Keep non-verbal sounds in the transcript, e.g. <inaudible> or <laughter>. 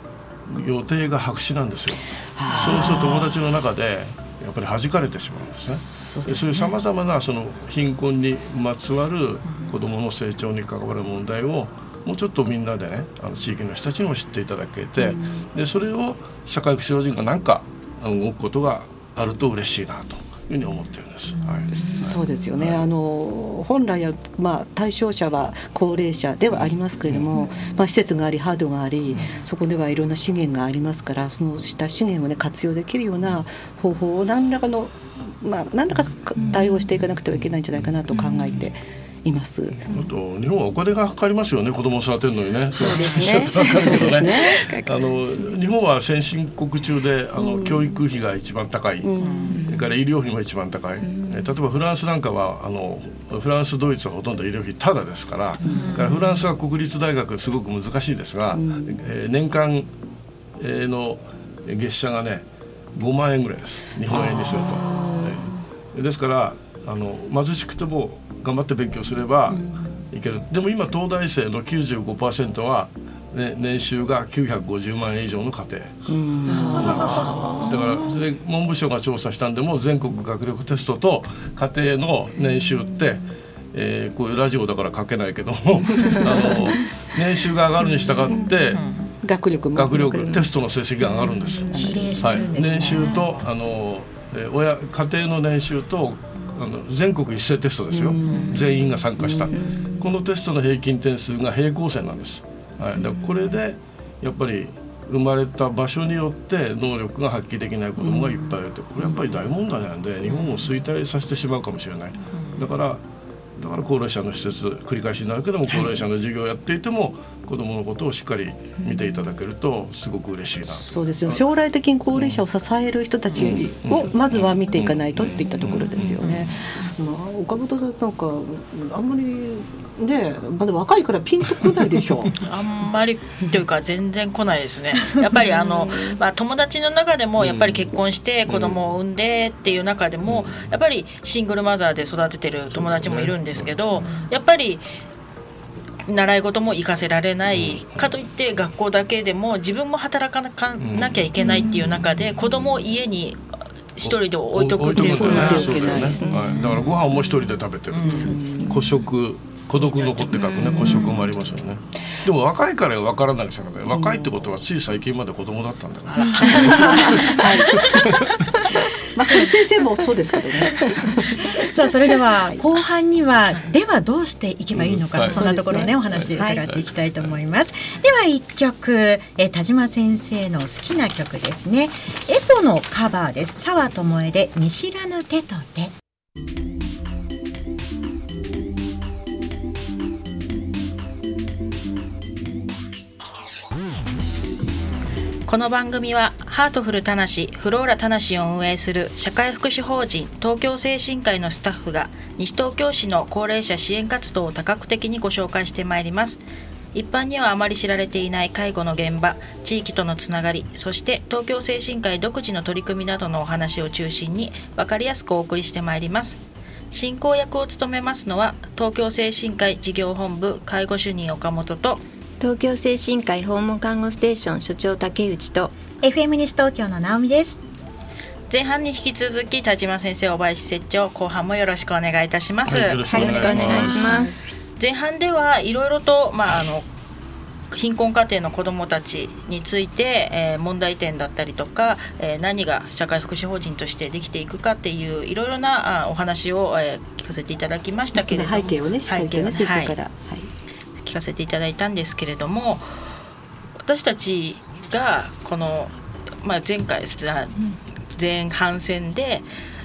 予定が白紙なんですよ。そうすると友達の中でやっぱり弾かれてしまうんですね。そうそういうさまざまなその貧困にまつわる子どもの成長に関わる問題をもうちょっとみんなでねあの地域の人たちにも知っていただけて、でそれを社会福祉法人が何か動くことがあると嬉しいなというふうに思ってるんです。はい、そうですよね。はい、あの本来はまあ対象者は高齢者ではありますけれども、うん、まあ施設がありハードがあり、うん、そこではいろんな資源がありますから、そのした資源をね活用できるような方法を何らかのまあ何らか対応していかなくてはいけないんじゃないかなと考えて。います。あと日本はお金がかかりますよね子供を育てるのにね。そうですね。あの日本は先進国中であの、教育費が一番高い。それから医療費も一番高い、例えばフランスなんかはあのフランスドイツはほとんど医療費ただですから,、からフランスは国立大学すごく難しいですが、え年間の月謝がね5万円ぐらいです日本円にすると。ですからあの貧しくても頑張って勉強すればいける、でも今東大生の95%はね、年収が950万円以上の家庭。なん。ですだからそれ文部省が調査したんでも全国学力テストと家庭の年収って、えー、こういうラジオだから書けないけども <laughs> あの年収が上がるに従って学力学力テストの成績が上がるんです。はい、年収とあの、えー、親家庭の年収とあの全国一斉テストですよ。全員が参加した。このテストの平均点数が平行線なんです。はい、だこれでやっぱり生まれた場所によって能力が発揮できない子どもがいっぱいいると。これやっぱり大問題なんで日本を衰退させてしまうかもしれない。だからだから高齢者の施設繰り返しになるけども高齢者の授業をやっていても子どものことをしっかり見ていただけるとすごく嬉しいなそうですよ。将来的に高齢者を支える人たちをまずは見ていかないとっていったところですよね。岡本さんなんかあんまりねまだ若いからピンとこないでしょ <laughs> あんまりというか全然来ないですね。やっぱりあの、まあ、友達の中でもやっぱり結婚して子供を産んでっていう中でもやっぱりシングルマザーで育ててる友達もいるんですけどやっぱり習い事も行かせられない、かといって学校だけでも自分も働かなきゃいけないっていう中で子供を家に一人で置いとくっていうのは、だからご飯も一人で食べてる、孤食孤独残って書くね孤食もありますよね。でも若いから分からないですよね。若いってことはつい最近まで子供だったんだから、まあ先生もそうですけどね。<laughs> さあそれでは後半にはではどうしていけばいいのか、そんなところね、ね、お話伺っていきたいと思います、はい、では一曲え田島先生の好きな曲ですね。エポのカバーです。沢智恵で見知らぬ手と手この番組はハートフルたなしフローラたなしを運営する社会福祉法人東京精神科医のスタッフが西東京市の高齢者支援活動を多角的にご紹介してまいります。一般にはあまり知られていない介護の現場地域とのつながりそして東京精神科医独自の取り組みなどのお話を中心に分かりやすくお送りしてまいります。進行役を務めますのは東京精神科医事業本部介護主任岡本と東京精神科医訪問看護ステーション所長竹内と FM 西東京の直美です。前半に引き続き田島先生小林設長後半もよろしくお願いいたします、はい、よろしくお願いします。前半ではいろいろとまああの貧困家庭の子どもたちについて、えー、問題点だったりとか、えー、何が社会福祉法人としてできていくかっていういろいろなあお話を、えー、聞かせていただきましたけれども。背景をね背景をね先生から、はい、はい聞かせていただいたんですけれども私たちがこの、まあ、前回前半戦で